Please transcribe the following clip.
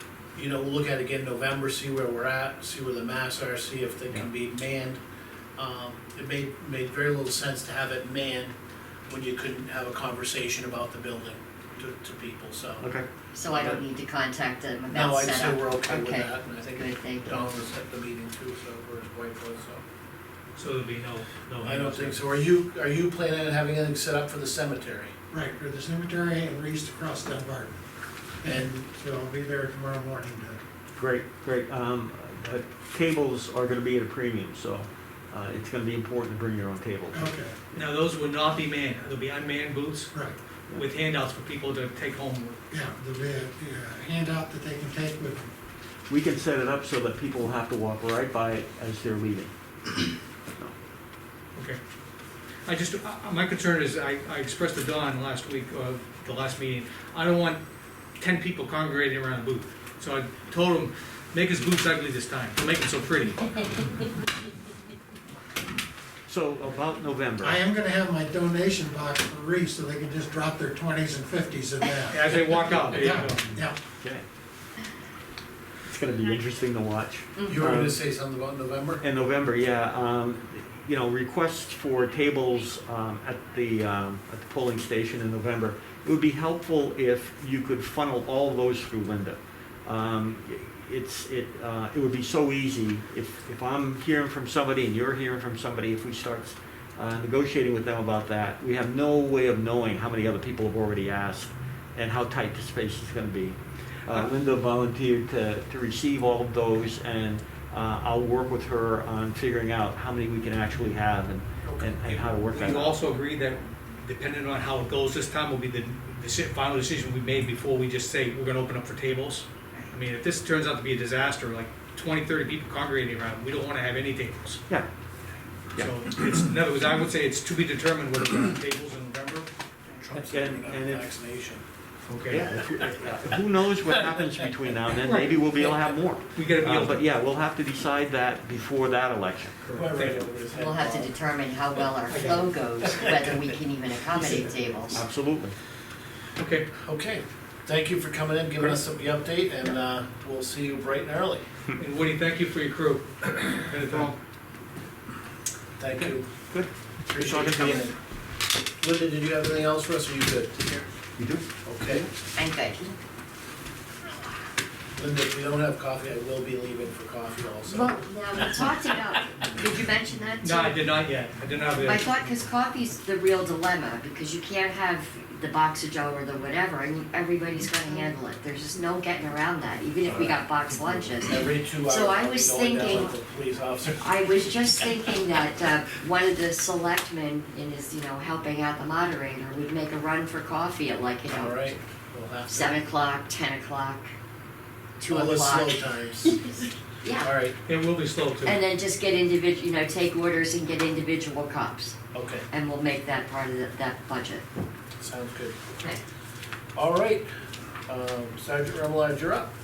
you know, we'll look at it again November, see where we're at, see where the mass are, see if they can be manned. Um, it made, made very little sense to have it manned when you couldn't have a conversation about the building to, to people, so. Okay. So I don't need to contact them No, about I'd say setup. we're okay with Okay. that, and I Good, think thank you. Don was at the meeting too, so, or his wife was, so. So there'll be no, Oh, no. I don't think so, are you, are you planning on having anything set up for the cemetery? Right, for the cemetery and we're east across Dunbar. And So I'll be there tomorrow morning to, Great, great. Um, uh, tables are gonna be at a premium, so, uh, it's gonna be important to bring your own table. okay, Now, those would not be manned, there'll be unmanned booths right, with handouts for people to take home with. yeah, there'll be a a handout that they can take with them. We can set it up so that people have to walk right by it as they're leaving. Okay. I just, I- I- my concern is, I I expressed to Don last week, uh, the last meeting, I don't want ten people congregating around a booth. So I told him, make his booths ugly this time, don't make them so pretty. So about November. I am gonna have my donation box for Reese, so they can just drop their twenties and fifties in that. As they walk out, there you Yeah, go. yeah, Okay. It's gonna be interesting to watch. you were Um, gonna say something about November? In November, yeah, um, you know, requests for tables, um, at the, um, at the polling station in November. It would be helpful if you could funnel all those through Linda. Um, it's, it, uh, it would be so easy if, if I'm hearing from somebody and you're hearing from somebody, if we start, uh, negotiating with them about that, we have no way of knowing how many other people have already asked and how tight the space is gonna be. Uh, Linda volunteered to, to receive all of those and, uh, I'll work with her on figuring out how many we can actually have and, and, and how to work that We out. also agree that depending on how it goes this time will be the, the si- final decision we made before we just say we're gonna open up for tables. I mean, if this turns out to be a disaster, like 20, 30 people congregating around, we don't wanna have any tables. Yeah, Yeah. So it's, in other words, I would say it's to be determined whether we're gonna have tables in November. Trump's And- giving up and if- vaccination. yeah, if- if- who knows what happens between now and then, maybe we'll be able to have more. We gotta be Uh, able But to. yeah, we'll have to decide that before that election. Thank you. We'll have to determine how well our flow goes, whether we can even accommodate tables. Absolutely. Okay, Okay, thank you for coming in, giving us the update, and, uh, we'll see you bright and early. and Woody, thank you for your crew. And um, it's all- Thank you. Good. Appreciate you coming in. Linda, did you have anything else for us, or you good? You do? Okay, I'm good. Linda, if we don't have coffee, I will be leaving for coffee Well, also. now, we talked about, did you mention that too? No, I did not yet, I did not have I it. thought, because coffee's the real dilemma, because you can't have the box of Joe or the whatever, and everybody's gonna handle it. There's just no getting around that, even if we got box lunches. Every two hours, So I I'll be was going down thinking- with the police officer. I was just thinking that uh, one of the selectmen in his, you know, helping out the moderator would make a run for coffee at like, you All know, right, we'll have to. seven o'clock, ten o'clock, two All the o'clock. slow times. All Yeah, right, It will be slow too. and then just get individual, you know, take orders and get individual cups, okay, and we'll make that part of the- that budget. sounds good. Okay. All right, um, Sergeant Remillard, you're up.